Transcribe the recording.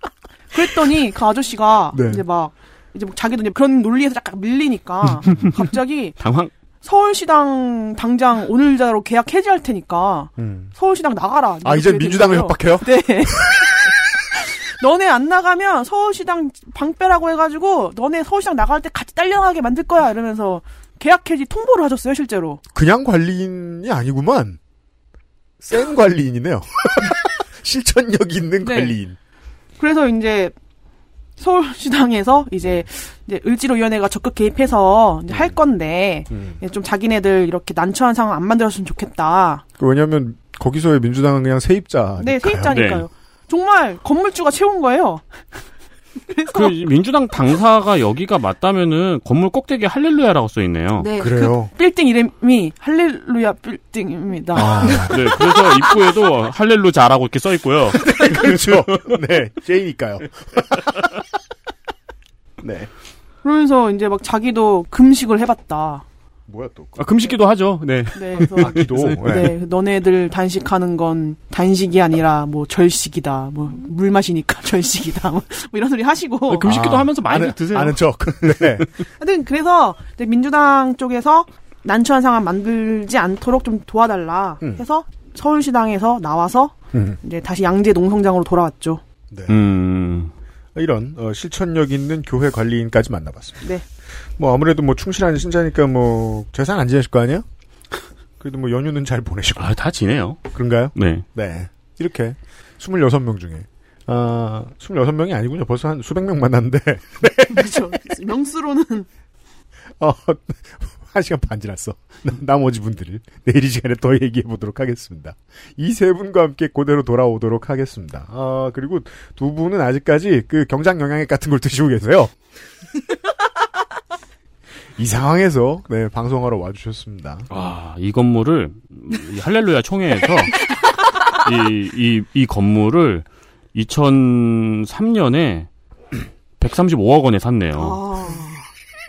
그랬더니 그 아저씨가 네. 이제 막 이제 막 자기도 이제 그런 논리에서 약간 밀리니까 갑자기 당황. 서울시당 당장 오늘자로 계약 해지할 테니까 음. 서울시당 나가라. 아, 이제 민주당을 협박해요? 네. 너네 안 나가면 서울시당 방패라고 해가지고 너네 서울시당 나갈 때 같이 딸려나게 만들 거야 이러면서 계약 해지 통보를 하셨어요 실제로. 그냥 관리인이 아니구만. 센 관리인이네요. 실천력 있는 네. 관리인. 그래서 이제 서울시당에서 이제, 이제 을지로위원회가 적극 개입해서 이제 할 건데 음. 예, 좀 자기네들 이렇게 난처한 상황 안 만들었으면 좋겠다. 그 왜냐면 거기서의 민주당은 그냥 세입자. 네, 세입자니까요. 정말 건물주가 채운 거예요. 그 민주당 당사가 여기가 맞다면은 건물 꼭대기 할렐루야라고 써 있네요. 그 빌딩 이름이 할렐루야 빌딩입니다. 네, 그래서 입구에도 할렐루자라고 이렇게 써 있고요. 그렇죠. 네, 제이니까요. 네. 그러면서 이제 막 자기도 금식을 해봤다. 뭐야 또. 아, 금식기도 하죠. 네. 네, 아, 그래서- 네, 너네들 단식하는 건 단식이 아니라 뭐 절식이다. 뭐 물 마시니까 절식이다. 뭐 이런 소리 하시고. 아, 네, 금식기도 하면서 많이 드세요. 아는 척. 네. 하여튼 그래서 이제 민주당 쪽에서 난처한 상황 만들지 않도록 좀 도와달라 음. 해서 서울시당에서 나와서 네. 음. 이제 다시 양재 농성장으로 돌아왔죠. 음. 이런 어, 실천력 있는 교회 관리인까지 만나봤습니다. 네. 뭐 아무래도 뭐 충실한 신자니까 뭐 재산 안 지내실 거 아니야? 그래도 뭐 연휴는 잘 보내시고. 아, 다 지내요. 그런가요? 네. 네. 이렇게 26명 중에 아, 26명이 아니군요. 벌써 한 수백 명 만났는데. 그렇죠. 명수로는 어, 한 시간 반 지났어. 나- 나머지 분들을 내일 이 시간에 더 얘기해 보도록 하겠습니다. 이 세 분과 함께 그대로 돌아오도록 하겠습니다. 아, 그리고 두 분은 아직까지 그 경장 영양액 같은 걸 드시고 계세요. 이 상황에서 네, 방송하러 와주셨습니다. 아, 이 건물을 음, 이 할렐루야 총회에서 이, 이, 이 건물을 2003년에 135억 원에 샀네요.